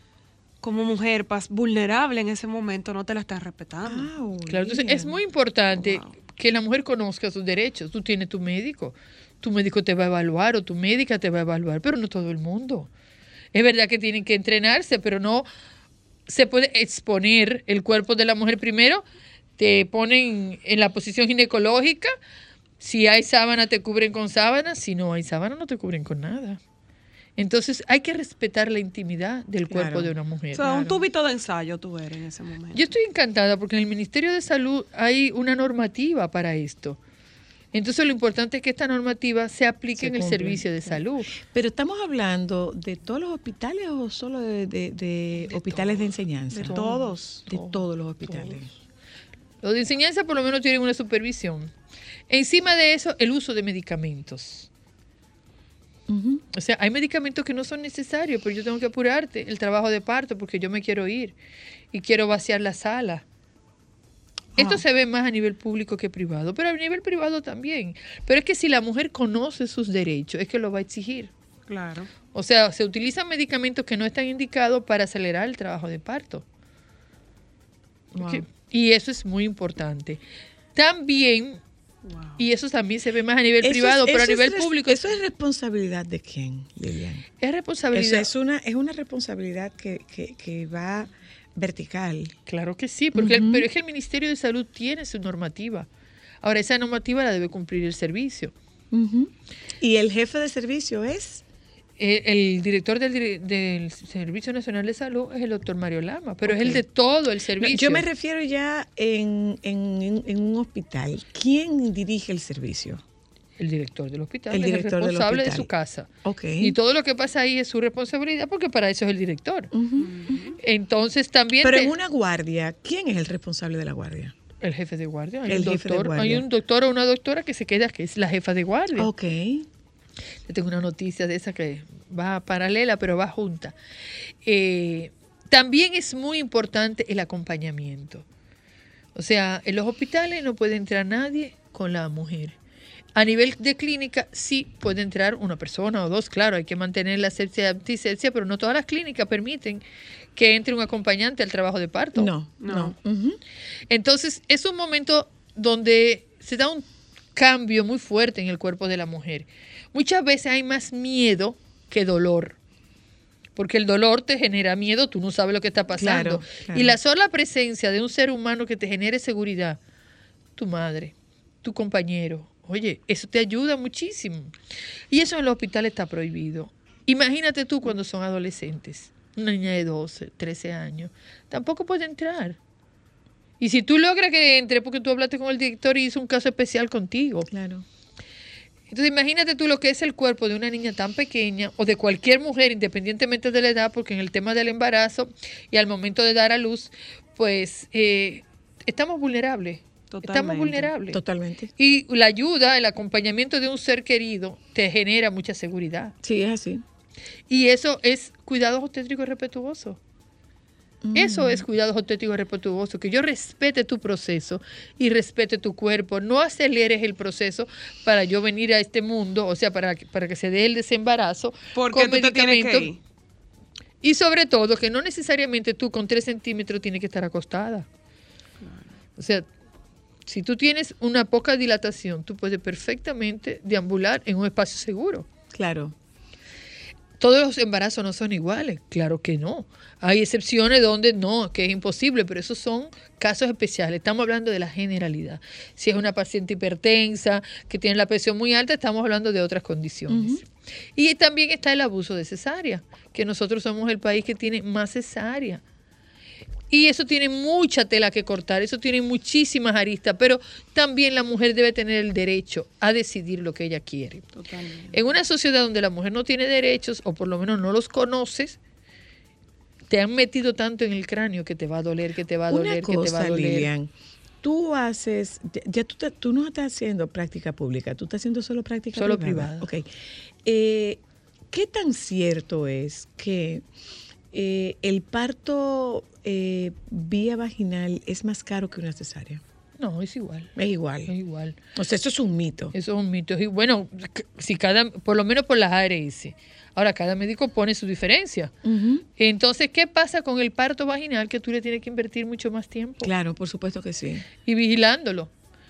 como mujer pas- vulnerable en ese momento no te la estás respetando. Claro, entonces es muy importante que la mujer conozca sus derechos. Tú tienes tu médico, tu médico te va a evaluar o tu médica te va a evaluar, pero no todo el mundo. Es verdad que tienen que entrenarse, pero no se puede exponer el cuerpo de la mujer primero. Te ponen en la posición ginecológica. Si hay sábana, te cubren con sábana. Si no hay sábana, no te cubren con nada. Entonces hay que respetar la intimidad del cuerpo de una mujer. O sea, un tubito de ensayo tú eres en ese momento. Yo estoy encantada porque en el Ministerio de Salud hay una normativa para esto. Entonces lo importante es que esta normativa se aplique Se en el servicio de salud. Pero estamos hablando de todos los hospitales o solo de, de- de hospitales de enseñanza. De todos. De todos los hospitales. Los de enseñanza por lo menos tienen una supervisión. Encima de eso, el uso de medicamentos. O sea, hay medicamentos que no son necesarios, pero yo tengo que apurarte el trabajo de parto porque yo me quiero ir y quiero vaciar la sala. Esto se ve más a nivel público que privado, pero a nivel privado también. Pero es que si la mujer conoce sus derechos, es que lo va a exigir. Claro. O sea, se utilizan medicamentos que no están indicados para acelerar el trabajo de parto. Wow. Y eso es muy importante. También, y eso también se ve más a nivel Eso es- privado, pero a es nivel público ¿Eso es responsabilidad de quién, Lilian? es responsabilidad. Eso es una, es una responsabilidad que, que, que va vertical. Claro que sí, porque el- pero es que el Ministerio de Salud tiene su normativa. Ahora, esa normativa la debe cumplir el servicio. ¿Y el jefe de servicio es? Eh, el director del, Servicio Nacional de Salud es el doctor Mario Lama, pero es el de todo el No, servicio. yo me refiero ya en, en, en- en un hospital. ¿Quién dirige el servicio? El director del hospital El es el director del responsable de su casa. Y todo lo que pasa ahí es su responsabilidad porque para eso es el director. Entonces también... Pero te- en una guardia, ¿quién es el responsable de la guardia? El jefe de guardia. Hay, El un jefe de doctor, hay un doctor o una doctora que se queda, que es la jefa de guardia. Ok. Yo tengo una noticia de esa que va paralela, pero va junta. Eh, también es muy importante el acompañamiento. O sea, en los hospitales no puede entrar nadie con la mujer. A nivel de clínica sí puede entrar una persona o dos, claro, hay que mantener la asepsia y antisepsia, pero no todas las clínicas permiten que entre un acompañante al trabajo de parto. No, no. Entonces, es un momento donde se da un cambio muy fuerte en el cuerpo de la mujer. Muchas veces hay más miedo que dolor. Porque el dolor te genera miedo, tú no sabes lo que está pasando. Claro, claro. Y la sola presencia de un ser humano que te genere seguridad, tu madre, tu compañero, oye, eso te ayuda muchísimo. Y eso en los hospitales está prohibido. Imagínate tú cuando son adolescentes, una niña de 12, 13 años, tampoco puede entrar. Y si tú logras que entre, porque tú hablaste con el director y hizo un caso especial contigo. Claro. Entonces imagínate tú lo que es el cuerpo de una niña tan pequeña o de cualquier mujer, independientemente de la edad, porque en el tema del embarazo y al momento de dar a luz, pues eh, estamos vulnerables. Estamos vulnerables. Totalmente. Y la ayuda, el acompañamiento de un ser querido te genera mucha seguridad. Sí, es así. Y eso es cuidado obstétrico y respetuoso. Eso es cuidado obstétrico y respetuoso, que yo respete tu proceso y respete tu cuerpo. No aceleres el proceso para yo venir a este mundo, o sea, para, que- para que se dé el desembarazo. Porque con tú te tienes que medicamentos. Y sobre todo, que no necesariamente tú con 3 centímetros tienes que estar acostada. O sea, si tú tienes una poca dilatación, tú puedes perfectamente deambular en un espacio seguro. Claro. Todos los embarazos no son iguales, claro que no. Hay excepciones donde no, que es imposible, pero esos son casos especiales. Estamos hablando de la generalidad. Si es una paciente hipertensa, que tiene la presión muy alta, estamos hablando de otras condiciones. Y también está el abuso de cesárea, que nosotros somos el país que tiene más cesárea. Y eso tiene mucha tela que cortar, eso tiene muchísimas aristas, pero también la mujer debe tener el derecho a decidir lo que ella quiere. En una sociedad donde la mujer no tiene derechos, o por lo menos no los conoces, te han metido tanto en el cráneo que te va a doler, que te va a doler, Una que te va a cosa, doler. Lilian. Tú haces, ya- ya tú, te- tú no estás haciendo práctica pública, tú estás haciendo solo práctica Solo privada. privada. Ok. Eh, ¿Qué tan cierto es que eh, el parto eh, vía vaginal es más caro que una cesárea? No, es igual. Es igual. Es igual. O sea, eso es un mito. Eso es un mito. Y bueno, si cada, por lo menos por las ARS. Ahora, cada médico pone su diferencia. Entonces, ¿qué pasa con el parto vaginal? Que tú le tienes que invertir mucho más tiempo. Claro, por supuesto que sí. Y vigilándolo.